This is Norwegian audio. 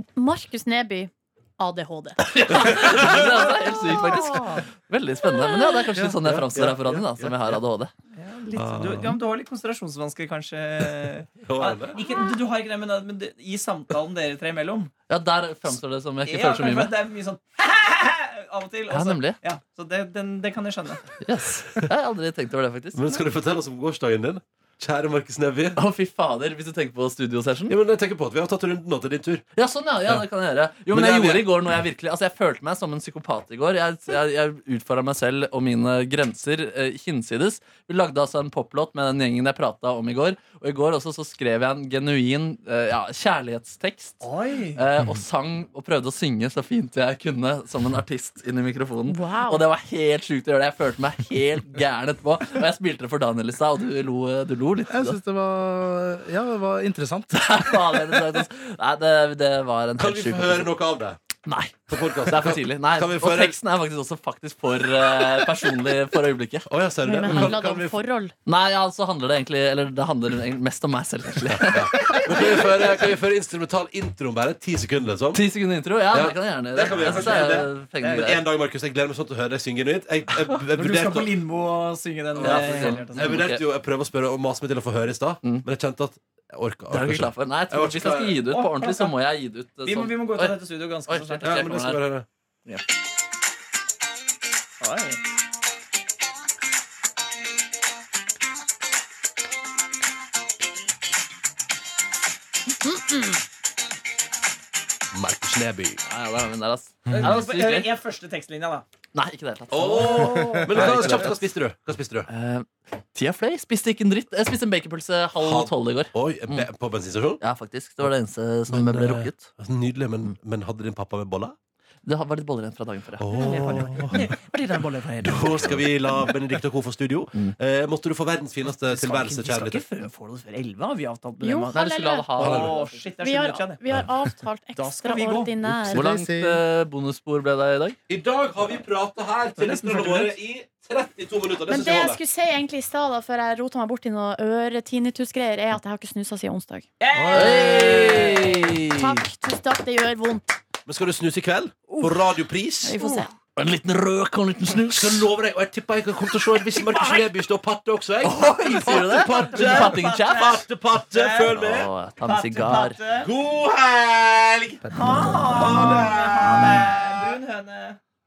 Markus Neby, ADHD. Det er helt sykt, faktisk. Veldig spennende. Men ja, det er kanskje litt sånn jeg framstår her på radioen, da, som jeg har ADHD. Ja, litt, Ah. du, ja, men du har litt konsentrasjonsvansker, kanskje. Ja, Hva er det? ikke, du, du har ikke det, men, men det, i samtalen dere tre imellom Ja, der framstår det som jeg ikke Ja, føler så mye kanskje med. Det er mye sånn av og til. Ja, og så- nemlig. Ja, så det, den, det kan jeg skjønne. Yes. Jeg har aldri tenkt over det, faktisk. Men skal du fortelle oss om gårsdagen din? Kjære Markus Neby. Å, fy fader, hvis du tenker på studiosession. Ja, men jeg tenker på at Vi har tatt runden nå til din tur. Ja, sånn, ja. ja det kan jeg gjøre. Jo, men Men det jeg er- gjorde i går noe jeg virkelig Altså, jeg følte meg som en psykopat i går. Jeg, jeg, jeg utfordra meg selv og mine grenser eh, hinsides. Vi lagde altså en poplåt med den gjengen jeg prata om i går. Og i går også så skrev jeg en genuin eh, ja, kjærlighetstekst. eh, og sang og prøvde å synge så fint jeg kunne som en artist inn i mikrofonen. Wow. Og det var helt sjukt å gjøre det. Jeg følte meg helt gæren etterpå. Og jeg spilte det for Daniel i stad, og du lo, du lo litt. Jeg syns det var Ja, det var interessant. Faen, det, er interessant, ass. Nei, det, det var en Kan helt vi sjuk få høre noe av det? Nei, På podcasten? det er for tidlig. Nei, Kan vi og få høre- teksten er faktisk også faktisk for eh, personlig for øyeblikket. Å, ja, ser du det? Men Kan- handler det kan om vi få- forhold? Nei, ja, så handler det egentlig Eller det handler egentlig mest om meg selv, egentlig. Men Kan vi føre, kan vi føre instrumental intro om bare ti sekunder? Liksom? Ti sekunder intro? Ja, Ja. det kan jeg gjerne Det kan gjøre. vi Jeg gjøre. synes det Det er er fengende Men En greier. dag, Markus, jeg gleder meg sånn til å høre deg synge nytt. Jeg, jeg, jeg, Når du skal vurderte på å- Lindmo og synge den eh, Ja, for helhjertet eksempel. jeg vurderte jo Jeg prøvde å spørre og mase meg til å få høre i stad, Mm. men jeg kjente at jeg orka. Det er du ikke klar for. Nei, jeg tror, Jeg var Hvis jeg skal gi det ut på Å, ordentlig, så må jeg gi det ut eh, Vi må, vi må gå ut Oi, av dette studioet ganske Oi, så snart. Ja, men det skal vi bare høre. Oi. Markus Neby. Ja, ja, det er min der, ass. Ja, det var sykt Hør, gøy. Jeg er første tekstlinja, da. Nei, ikke i det hele tatt. Åh! Men hva, kjapt, hva spiste du? Hva spiste du? Eh, Tida fløy. Spiste ikke en dritt. Jeg spiste en baconpølse halv Halv- tolv i går. Oi, be- Mm. På bensinstasjonen? Ja, faktisk. Det var det eneste som Men, ble eh, rukket. Altså, Nydelig, Mm. men, men hadde din pappa med boller? Det var litt boller igjen fra dagen før. ja. Åh. Da skal vi la Benedikt og Co. få studio. Mm. Eh, måtte du få verdens fineste tilværelse, kjære lytter. før få det før elleve, har vi avtalt Jo, Emma? Nei, vi skulle ha det halv. Å, shit, det er Vi så har, mye siden, vi har avtalt Da skal vi gå. ekstraordinær Hvor langt eh, bonusspor ble det i dag? I dag har vi prata her til lytterne våre i 32 minutter. Det Men syns jeg det jeg holder. skulle si egentlig i stad, da, før jeg rota meg bort i noe øre-tinnitus-greier, er at jeg har ikke snusa siden onsdag. Takk. Tusen takk. Det gjør vondt. Men skal du snuse i kveld? På Radiopris? Vi får se. En liten røk og en liten snus. Skal jeg love deg, og jeg tipper jeg kan komme til å se en viss Markus Neby stå og patte også, jeg. Sier du det? Patte, patte, Patting chaps? patte, patte, følg Å, med. jeg tar med sigar. God helg! Ha det!